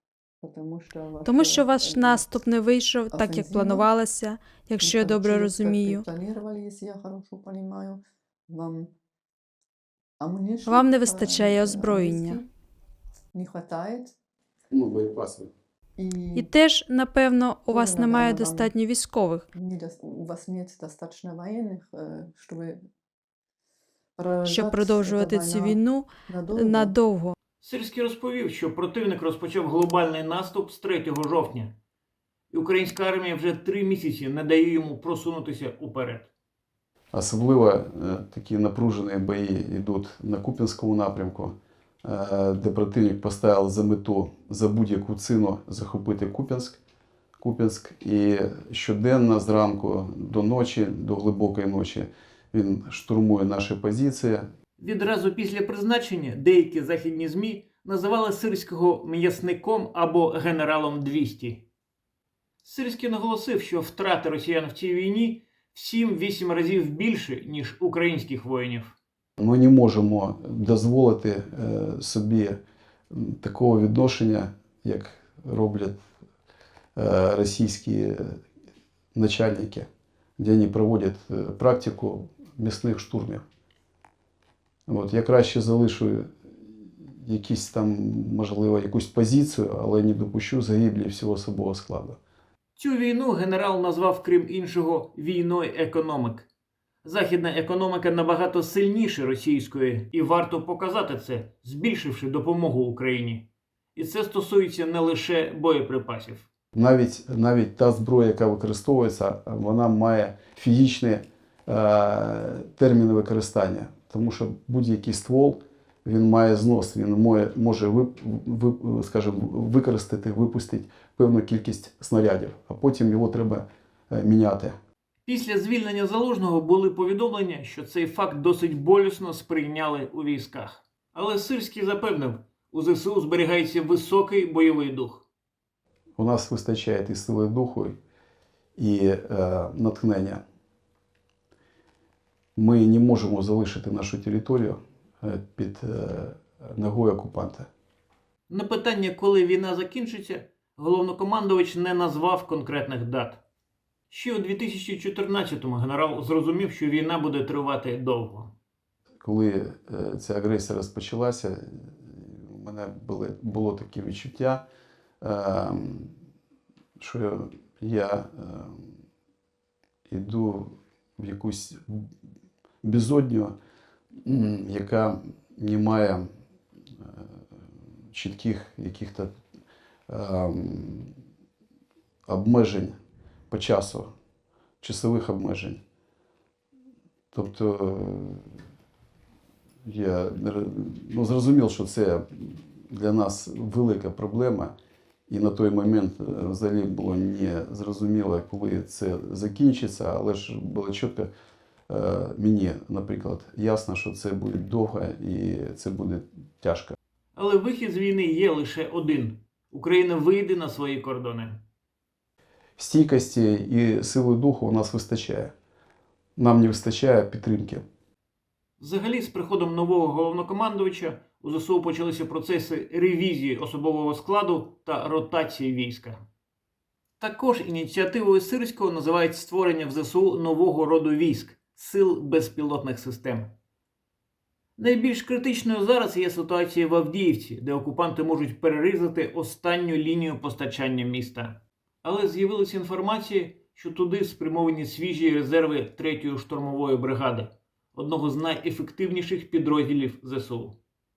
тому що ваш наступ не вийшов так, як планувалося, якщо я добре розумію. Вам не вистачає озброєння. Ну, боєпаси. І теж, напевно, у вас немає достатньо військових, у вас нет достатньо воєнних, е, щоб щоб продовжувати цю війну надовго. Сирський розповів, що противник розпочав глобальний наступ з 3 жовтня, і українська армія вже три місяці не дає йому просунутися уперед. Особливо е, такі напружені бої йдуть на Куп'янському напрямку, де противник поставив за мету за будь-яку ціну захопити Куп'янськ. Куп'янськ. І щоденно зранку до ночі, до глибокої ночі, він штурмує наші позиції. Відразу після призначення деякі західні ЗМІ називали Сирського м'ясником або генералом 200. Сирський наголосив, що втрати росіян в цій війні в 7-8 разів більше, ніж українських воїнів. Ми не можемо дозволити е, собі такого відношення, як роблять е, російські начальники, де вони проводять е, практику м'ясних штурмів. От, я краще залишу якісь там, можливо, якусь позицію, але не допущу загиблі всього особового складу. Цю війну генерал назвав, крім іншого, війною економик. Західна економіка набагато сильніше російської, і варто показати це, збільшивши допомогу Україні. І це стосується не лише боєприпасів. Навіть, навіть та зброя, яка використовується, вона має фізичні е, терміни використання. Тому що будь-який ствол він має знос, він може, може ви, ви, скажімо, використати, випустити певну кількість снарядів, а потім його треба е, міняти. Після звільнення залужного були повідомлення, що цей факт досить болісно сприйняли у військах. Але Сирський запевнив, у ЗСУ зберігається високий бойовий дух. У нас вистачає і сили духу, і е, натхнення. Ми не можемо залишити нашу територію е, під е, ногою окупанта. На питання, коли війна закінчиться, головнокомандувач не назвав конкретних дат. Ще у 2014-му генерал зрозумів, що війна буде тривати довго. Коли е, ця агресія розпочалася, у мене були, було таке відчуття, е, що я йду в якусь безодню, яка не має е, чітких яких-то ем, обмежень по часу, часових обмежень. Тобто е, я ну, зрозумів, що це для нас велика проблема. І на той момент е, взагалі було не зрозуміло, коли це закінчиться, але ж було чітко е, мені, наприклад, ясно, що це буде довго і це буде тяжко. Але вихід з війни є лише один: Україна вийде на свої кордони. Стійкості і сили духу у нас вистачає. Нам не вистачає підтримки. Взагалі, з приходом нового головнокомандувача у ЗСУ почалися процеси ревізії особового складу та ротації війська. Також ініціативою Сирського називають створення в ЗСУ нового роду військ сил безпілотних систем. Найбільш критичною зараз є ситуація в Авдіївці, де окупанти можуть перерізати останню лінію постачання міста. Але з'явилася інформація, що туди спрямовані свіжі резерви 3-ї штурмової бригади, одного з найефективніших підрозділів ЗСУ.